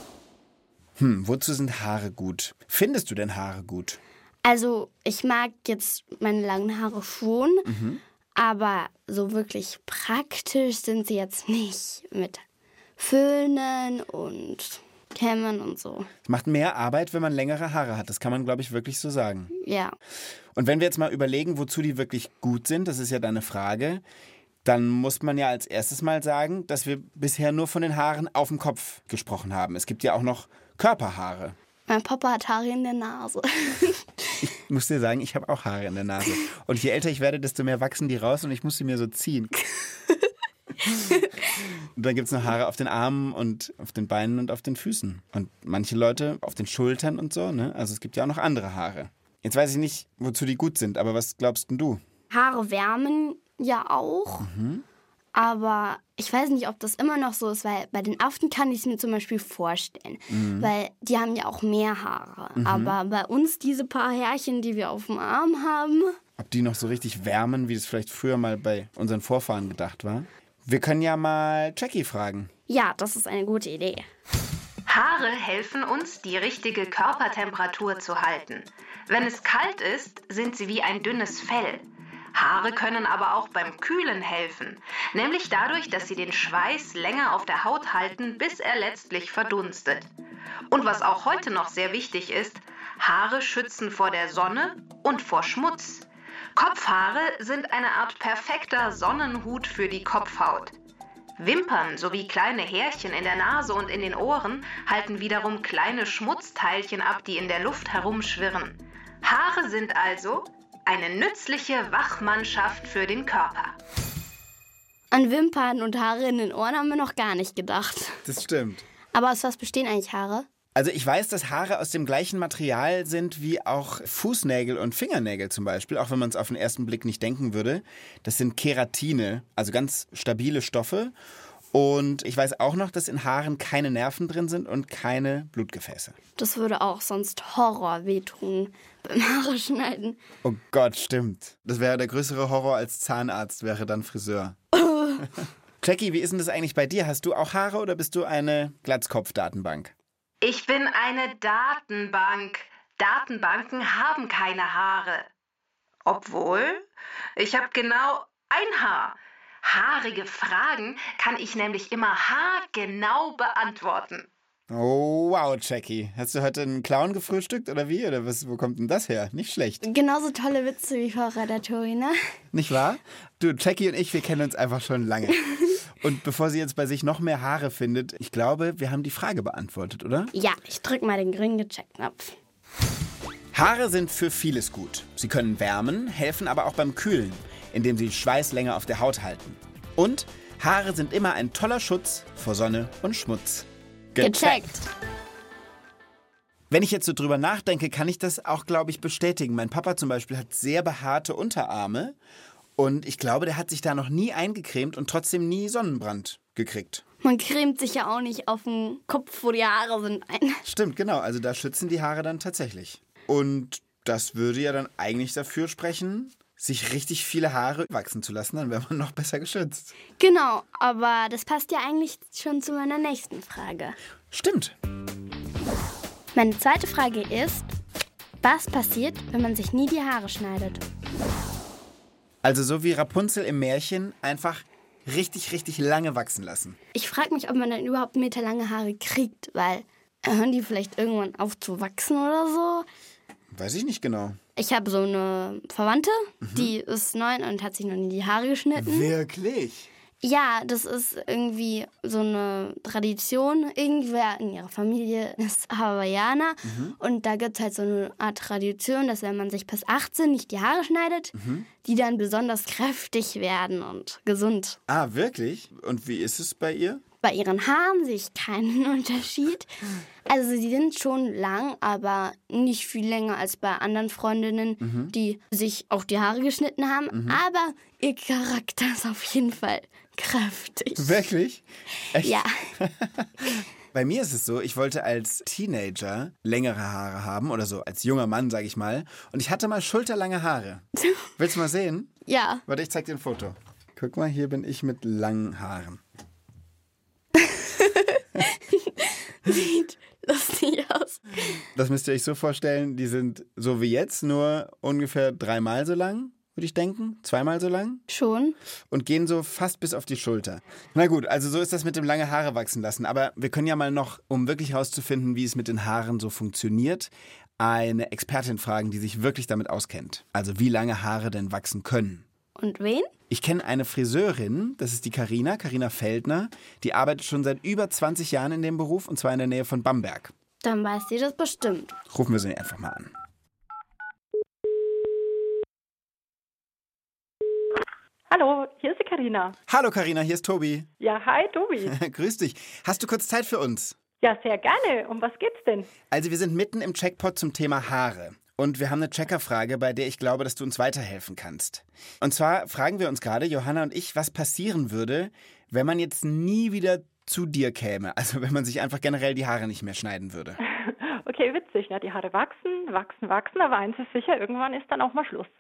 Hm, wozu sind Haare gut? Findest du denn Haare gut? Also, ich mag jetzt meine langen Haare schon, aber so wirklich praktisch sind sie jetzt nicht mit Föhnen und Kämmen und so. Es macht mehr Arbeit, wenn man längere Haare hat. Das kann man, glaube ich, wirklich so sagen. Ja. Und wenn wir jetzt mal überlegen, wozu die wirklich gut sind, das ist ja deine Frage, dann muss man ja als erstes mal sagen, dass wir bisher nur von den Haaren auf dem Kopf gesprochen haben. Es gibt ja auch noch Körperhaare. Mein Papa hat Haare in der Nase. Ich muss dir sagen, ich habe auch Haare in der Nase. Und je älter ich werde, desto mehr wachsen die raus und ich muss sie mir so ziehen. Und dann gibt es noch Haare auf den Armen und auf den Beinen und auf den Füßen. Und manche Leute auf den Schultern und so, ne? Also es gibt ja auch noch andere Haare. Jetzt weiß ich nicht, wozu die gut sind, aber was glaubst denn du? Haare wärmen ja auch. Aber ich weiß nicht, ob das immer noch so ist, weil bei den Aften kann ich es mir zum Beispiel vorstellen. Weil die haben ja auch mehr Haare. Aber bei uns diese paar Härchen, die wir auf dem Arm haben, Ob die noch so richtig wärmen, wie das vielleicht früher mal bei unseren Vorfahren gedacht war? Wir können ja mal Jackie fragen. ja, das ist eine gute Idee. Haare helfen uns, die richtige Körpertemperatur zu halten. Wenn es kalt ist, sind sie wie ein dünnes Fell. Haare können aber auch beim Kühlen helfen, nämlich dadurch, dass sie den Schweiß länger auf der Haut halten, bis er letztlich verdunstet. Und was auch heute noch sehr wichtig ist, Haare schützen vor der Sonne und vor Schmutz. Kopfhaare sind eine Art perfekter Sonnenhut für die Kopfhaut. Wimpern sowie kleine Härchen in der Nase und in den Ohren halten wiederum kleine Schmutzteilchen ab, die in der Luft herumschwirren. Haare sind also eine nützliche Wachmannschaft für den Körper. An Wimpern und Haare in den Ohren haben wir noch gar nicht gedacht. Das stimmt. Aber aus was bestehen eigentlich Haare? Also ich weiß, dass Haare aus dem gleichen Material sind wie auch Fußnägel und Fingernägel zum Beispiel, auch wenn man es auf den ersten Blick nicht denken würde. Das sind Keratine, also ganz stabile Stoffe. Und ich weiß auch noch, dass in Haaren keine Nerven drin sind und keine Blutgefäße. Das würde auch sonst Horror wehtun beim Haare schneiden. Oh Gott, stimmt. Das wäre der größere Horror als Zahnarzt, wäre dann Friseur. Jackie, wie ist denn das eigentlich bei dir? Hast du auch Haare oder bist du eine Glatzkopf-Datenbank? Ich bin eine Datenbank. Datenbanken haben keine Haare. Obwohl, ich habe genau ein Haar. Haarige Fragen kann ich nämlich immer haargenau beantworten. Oh, wow, Jackie. Hast du heute einen Clown gefrühstückt oder wie? Oder was, wo kommt denn das her? Nicht schlecht. Genauso tolle Witze wie Frau Radatori, ne? Nicht wahr? Du, Jackie und ich, wir kennen uns einfach schon lange. Und bevor sie jetzt bei sich noch mehr Haare findet, ich glaube, wir haben die Frage beantwortet, oder? Ja, ich drück mal den grünen Check-Knopf. Haare sind für vieles gut. Sie können wärmen, helfen aber auch beim Kühlen, indem sie Schweiß länger auf der Haut halten. Und Haare sind immer ein toller Schutz vor Sonne und Schmutz. Gecheckt. Wenn ich jetzt so drüber nachdenke, kann ich das auch, glaube ich, bestätigen. Mein Papa zum Beispiel hat sehr behaarte Unterarme und ich glaube, der hat sich da noch nie eingecremt und trotzdem nie Sonnenbrand gekriegt. Man cremt sich ja auch nicht auf den Kopf, wo die Haare sind, ein. Stimmt, genau. Also da schützen die Haare dann tatsächlich. Und das würde ja dann eigentlich dafür sprechen, sich richtig viele Haare wachsen zu lassen, dann wäre man noch besser geschützt. Genau, aber das passt ja eigentlich schon zu meiner nächsten Frage. Stimmt. Meine zweite Frage ist, was passiert, wenn man sich nie die Haare schneidet? Also so wie Rapunzel im Märchen einfach richtig, richtig lange wachsen lassen. Ich frage mich, ob man dann überhaupt meterlange Haare kriegt, weil äh, hören die vielleicht irgendwann auf zu wachsen oder so? Weiß ich nicht genau. Ich habe so eine Verwandte, die ist neun und hat sich noch nie die Haare Mhm. geschnitten. Wirklich? Ja, das ist irgendwie so eine Tradition. Irgendwer in ihrer Familie ist Hawaiianer. Und da gibt es halt so eine Art Tradition, dass wenn man sich bis 18 nicht die Haare schneidet, die dann besonders kräftig werden und gesund. Ah, wirklich? Und wie ist es bei ihr? Bei ihren Haaren sehe ich keinen Unterschied. Also sie sind schon lang, aber nicht viel länger als bei anderen Freundinnen, die sich auch die Haare geschnitten haben. Aber ihr Charakter ist auf jeden Fall kräftig. Wirklich? Echt? Ja, Bei mir ist es so, ich wollte als Teenager längere Haare haben oder so, als junger Mann, sage ich mal. Und ich hatte mal schulterlange Haare. Willst du mal sehen? ja. Warte, ich zeig dir ein Foto. Guck mal, hier bin ich mit langen Haaren. Sieht lustig aus. Das müsst ihr euch so vorstellen, die sind so wie jetzt, nur ungefähr dreimal so lang, würde ich denken. Zweimal so lang. Schon. Und gehen so fast bis auf die Schulter. Na gut, also so ist das mit dem lange Haare wachsen lassen. Aber wir können ja mal noch, um wirklich herauszufinden, wie es mit den Haaren so funktioniert, eine Expertin fragen, die sich wirklich damit auskennt. Also wie lange Haare denn wachsen können. Und wen? Ich kenne eine Friseurin, das ist die Karina, Karina Feldner, die arbeitet schon seit über 20 Jahren in dem Beruf und zwar in der Nähe von Bamberg. Dann weiß sie das bestimmt. Rufen wir sie einfach mal an. Hallo, hier ist die Karina. Hallo Karina, hier ist Tobi. Ja, hi, Tobi. Grüß dich. Hast du kurz Zeit für uns? Ja, sehr gerne. Um was geht's denn? Also wir sind mitten im Checkpot zum Thema Haare. Und wir haben eine Checkerfrage, bei der ich glaube, dass du uns weiterhelfen kannst. Und zwar fragen wir uns gerade, Johanna und ich, was passieren würde, wenn man jetzt nie wieder zu dir käme. Also wenn man sich einfach generell die Haare nicht mehr schneiden würde. Okay, witzig, ne? Die Haare wachsen, wachsen, wachsen, aber eins ist sicher, irgendwann ist dann auch mal Schluss.